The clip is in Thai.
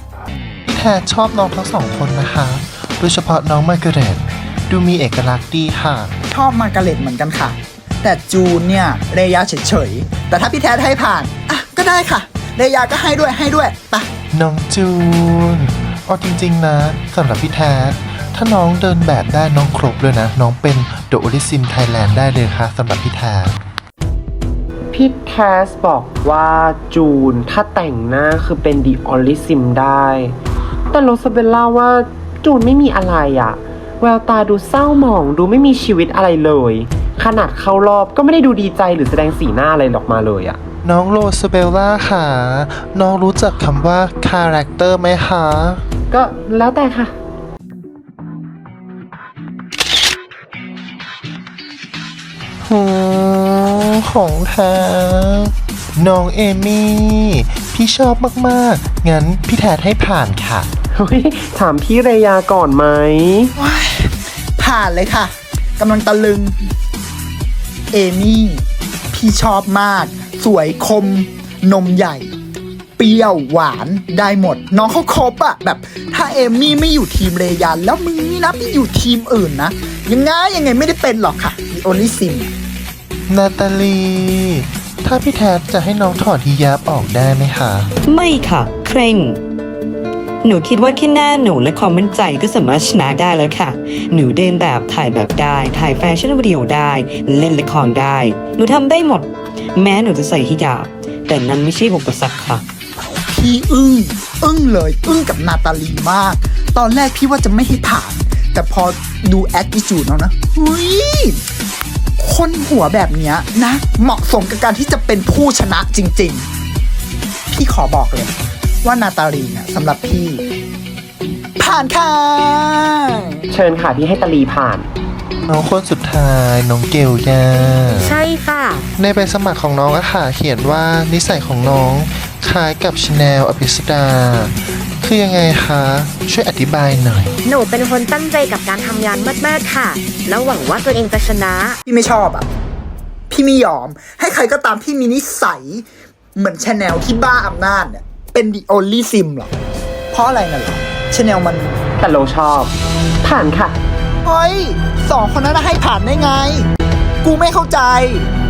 พี่แทสชอบน้องทั้งสองคนนะคะ โดยเฉพาะน้องมาร์เกเร็ตดูมีเอกลักษณ์ดีค่ะ ชอบมาร์การเร็ตเหมือนกันค่ะ แต่จูนเนี่ยเรยาเฉยๆ แต่ถ้าพี่แท้ให้ผ่าน อะ ก็ได้ค่ะ เรยาก็ให้ด้วยให้ด้วยไปะน้องจูนเอาจริงๆนะสำหรับพี่แทสถ้าน้องเดินแบบได้น้องครบเลยนะ น้องเป็นโดอลิซิมไทยแลนด์ได้เลยค่ะสำหรับพี่แทส พี่แคสบอกว่าจูนถ้าแต่งหน้าคือเป็นดีออลิซิมได้ แต่โรสเบลล่าว่าจูนไม่มีอะไรอะแววตาดูเศร้าหมองดูไม่มีชีวิตอะไรเลย ขนาดเข้ารอบก็ไม่ได้ดูดีใจหรือแสดงสีหน้าอะไรออกมาเลยอะน้องโรสเบลล่าค่ะ น้องรู้จักคำว่าคาแรคเตอร์ไหมคะ ก็แล้วแต่ค่ะ ของแท้น้องเอมี่ พี่ชอบมาก ๆ งั้นพี่แทสให้ผ่านค่ะ เฮ้ยถามพี่เรยาก่อนไหม ว้ายผ่านเลยค่ะกำลังตะลึง เอมี่ พี่ชอบมาก สวยคม นมใหญ่ เปรี้ยวหวานได้หมด น้องเขาครบอะแบบ ถ้าเอมี่ไม่อยู่ทีมเรยันแล้วมึงนี่นะไปอยู่ทีมอื่นนะ ยังไงยังไงไม่ได้เป็นหรอกค่ะโอลิซิม นาตาลี ถ้าพี่แทสจะให้น้องถอดฮิญาบออกได้ไหมคะ ไม่ค่ะ เคร่ง หนูคิดว่าแค่หน้าหนูและความมั่นใจก็สามารถชนะได้แล้วค่ะ หนูเดินแบบถ่ายแบบได้ ถ่ายแฟชั่นวิดีโอได้ เล่นละครได้ หนูทำได้หมด แม้หนูจะใส่ฮิญาบ แต่นั้นไม่ใช่อุปสรรคค่ะ พี่อึ้งอึ้งเลย อึ้งกับนาตาลีมาก ตอนแรกพี่ว่าจะไม่ให้ผ่านแต่พอดูแอ t ติจูดแล้วนะเฮ้ย คนหัวแบบเนี้ยนะ เหมาะสมกับการที่จะเป็นผู้ชนะจริง ๆ พี่ขอบอกเลย ว่านาตาลีเนี่ยสำหรับพี่ ผ่านค่ะเชิญค่ะพี่ให้ตาลีผ่าน น้องคนสุดท้ายน้องเกลยาใช่ค่ะ ในใบสมัครของน้องอะค่ะเขียนว่านิสัยของน้องคล้ายกับชาแนลอภิสดา คือยังไงคะช่วยอธิบายหน่อย หนูเป็นคนตั้งใจกับการทำงานมากๆค่ะ แล้วหวังว่าตัวเองจะชนะ พี่ไม่ชอบอะ พี่ไม่ยอม ให้ใครก็ตามที่มีนิสัย เหมือนชาแนลที่บ้าอำนาจเนี่ยเป็น the only sim หรอ เพราะอะไรน่ะหรอชาแนลมันแต่โลชอบ ผ่านค่ะ เฮ้ยสองคนนั้นนะให้ผ่านได้ไง กูไม่เข้าใจ